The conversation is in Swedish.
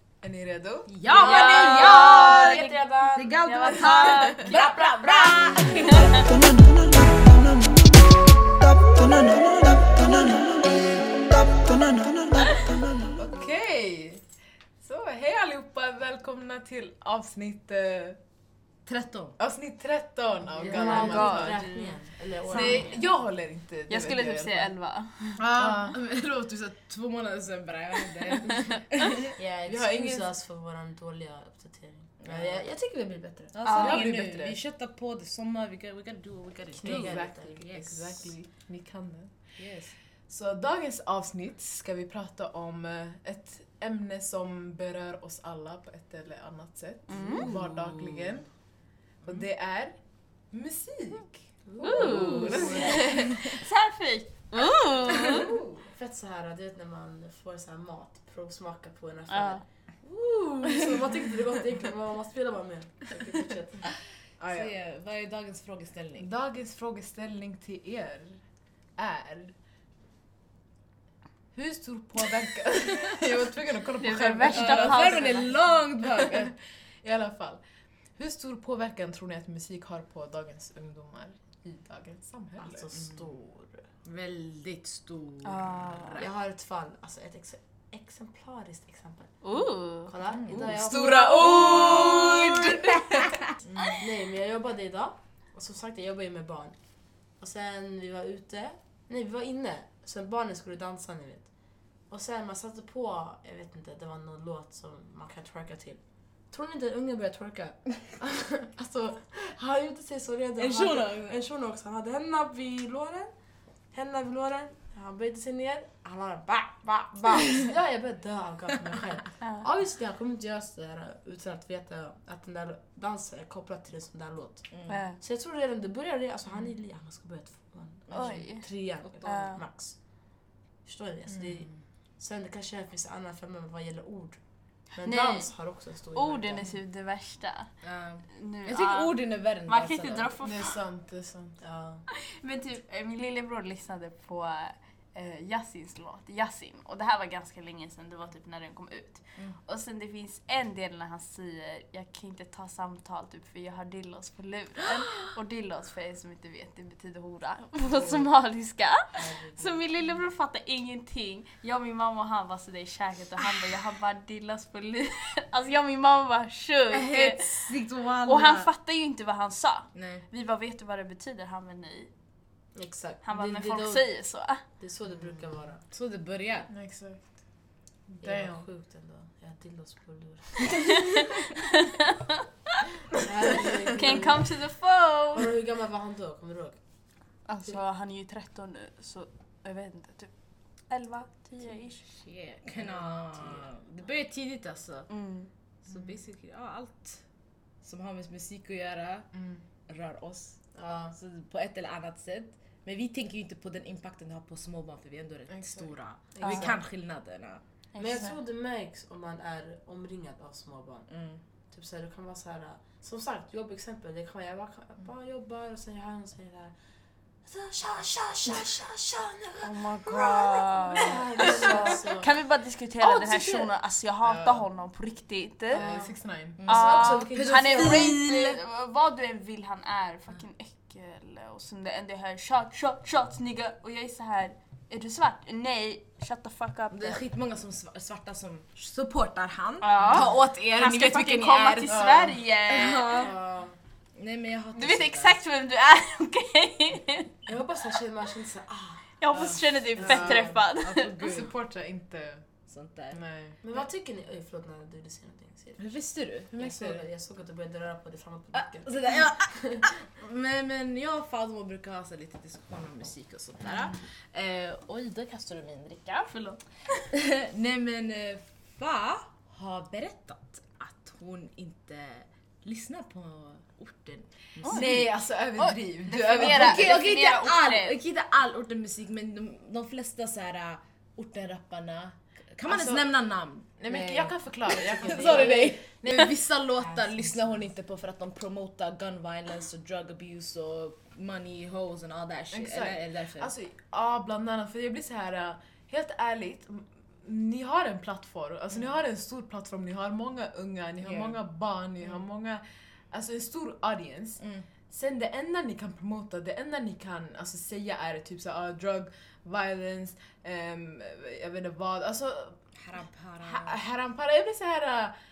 är ni redo? Ja, ja men det är jag! vet redan. Det är Gaudio Jag var Attack. tack. Bra, bra, bra! Okej! Så hej allihopa, välkomna till avsnitt, eh, 13. avsnitt 13 av Ja, Gammal God. Mandag. Räkningen. Eller Nej, jag håller inte. det Jag vet skulle typ i alla säga fall. 11. Ja, men det låter ju såhär två månader sedan bara. jag vet inte. Yeah, Vi har excuse ingen- us för vår dåliga uppdatering. Men jag, jag tycker vi blir bättre. Alltså, Ja, det är det blir nu. bättre. Vi köttar på, det är sommar, we gotta, we gotta do what we gotta do. Knega. Exactly, Yes. exactly. Ni kan det. Yes. Så dagens avsnitt ska vi prata om eh, ett ämne som berör oss alla på ett eller annat sätt. Mm. Vardagligen. Och det är musik. Ooh. Så här fick. Mm. Ooh. Fett så här, du vet när man får så här mat, provsmaka på en Ja. affär. Ooh, så man tyckte det var gott egentligen, men man spelar bara med. Okej, fortsätt. Ah, ja. Se, vad är dagens frågeställning? Dagens frågeställning till er är hur stor påverkan... jag var tvungen att kolla på Det är skärmen. värsta Ja, pausen. Skärmen är långt bak. I alla fall. Hur stor påverkan tror ni att musik har på dagens ungdomar i dagens samhälle? Alltså stor. Väldigt stor. Ah. Jag har ett fall, alltså ett ex exemplariskt exempel. Ooh. Kolla, idag jag Stora ord! Nej, men jag jobbade idag. Och som sagt, jag jobbar ju med barn. Och sen vi var ute. Nej, vi var inne. Sen barnen skulle dansa, ni vet. Och sen man satte på, jag vet inte, det var någon låt som man kan twerka till. Tror ni inte att ungen började twerka? alltså, han gjorde sig så redo. En Han hade- shuno. En shuno också. Han hade händerna vid låren. Händerna vid låren. Han böjde sig ner. Han har ba, ba, ba. Ja, jag började dö av gap mig själv. Ja, just det. Han kommer inte göra sådär utan att veta att den där dansen är kopplad till en sån där låt. Eh, Så jag tror redan det började, alltså han är liten, han ska börja tvåan, kanske Oj. trean Ja. max. Förstår ni? Alltså det, Mm. sen det kanske finns annan femma vad gäller ord. Men Nej. dans har också en stor Orden är inverkan. typ det värsta. Nu, Jag tycker ah. orden är värre än Man kan inte dansarna. dra för Det är sant, det är sant. Ja. Men typ, eh, min lillebror lyssnade på eh, Yassins låt, Yassin. Och det här var ganska länge sedan, det var typ när den kom ut. Mm. Och sen det finns en del när han säger jag kan inte ta samtal typ för jag har dillos på luren. Och dillos för er som inte vet, det betyder hora på somaliska. Så min lillebror fattar ingenting. Jag och min mamma och han var sådär i käket och han bara jag har bara dillos på luren. Alltså jag och min mamma var sjuk. Hetsigt walla. Och han fattar ju inte vad han sa. Nej. Vi bara vet du vad det betyder? Han var nej. Exakt. Han bara, Det- men det är folk då- säger Mm. så. Det är så det brukar vara. Så det börjar. Ja, Exakt. Det är Damn. sjukt ändå. Jag har dildos på lur. Herregud. Can come to the phone! Vadå, Hur gammal var han då? Kommer du ihåg? Alltså han är ju 13 nu, så jag vet inte, typ 11, 10 ish. Shit. Kna. Det börjar tidigt alltså. Mm. Så basically, ja, allt som har med musik att göra Mm. rör oss Ja. alltså, på ett eller annat sätt. Men vi tänker ju inte på den impacten det har på småbarn för vi är ändå rätt Exakt. stora. Ja. Vi kan skillnaderna. Men jag tror det märks om man är omringad av småbarn. Mm. Typ såhär, det kan vara så här. Som sagt, jobbexempel. Det kan vara jag bara, bara jobbar och sen jag hör någon säga det här. Så, Tja, tja, tja, tja, tja. Oh my god. Alltså, Kan vi bara diskutera Ja, den här tycker jag. shunon? Alltså jag hatar Ja. Alltså, honom på riktigt. Eh, 6ix9ine. Mm. Ah, Också vilken han är Mm. pedofil. rapist, vad du än vill han är fucking äckel. Och sen det enda jag hör shot, shot, shot nigga. Och jag är så här. är du svart? Nej, shut the fuck up. Det är skitmånga som sva- svarta som supportar han. Ja. Ta åt er, Han ni ska vet vilka fucking ni komma är. till Ja. Sverige! Ja. Nej men jag hatar Du vet sånt exakt vem du är, okej? Jag hoppas att man känner såhär, ah. Jag hoppas du känner dig Ja. fett träffad. där. Alltså, gud, Supporta inte. sånt där. Nej. Men vad tycker ni? Oj, förlåt när du ville säga någonting. Säg det. Hur visste du? Hur Jag märkte såg, du? att- jag såg att du började röra på dig framåt på Ah, blicken. sådär, ja, ah, ah. Men, men jag och Fadmo brukar ha så lite diskussioner om musik och sånt där. Eh, oj, då kastar du min dricka. Förlåt. Nej men eh, Fa har berättat att hon inte lyssnar på orten. Nej, alltså överdriv. Du definiera. överdriver. Okej, okej, inte definiera all, orten. okej, inte all ortenmusik men de, de flesta så här, eh, ortenrapparna. Kan man Alltså- ens nämna namn? Nej, men jag kan förklara. Jag kan Sa du förklara. nej? Men vissa låtar Alltså. lyssnar hon inte på för att de promotar gun violence och drug abuse och money, hoes and all that shit. Exakt. Eller, eller därför. Alltså, ja bland annat. För jag blir så här äh, helt eh, ärligt, m- ni har en plattform, alltså ni har en stor plattform, ni har många unga, ni har Mm. Ja. många barn, ni har många, alltså en stor audience. Mm. Sen det enda ni kan promota, det enda ni kan alltså, säga är typ såhär, ah, drug, violence, ehm, jag vet inte vad. Alltså, Haram, haram. ha- harampara, jag blir såhär, äh,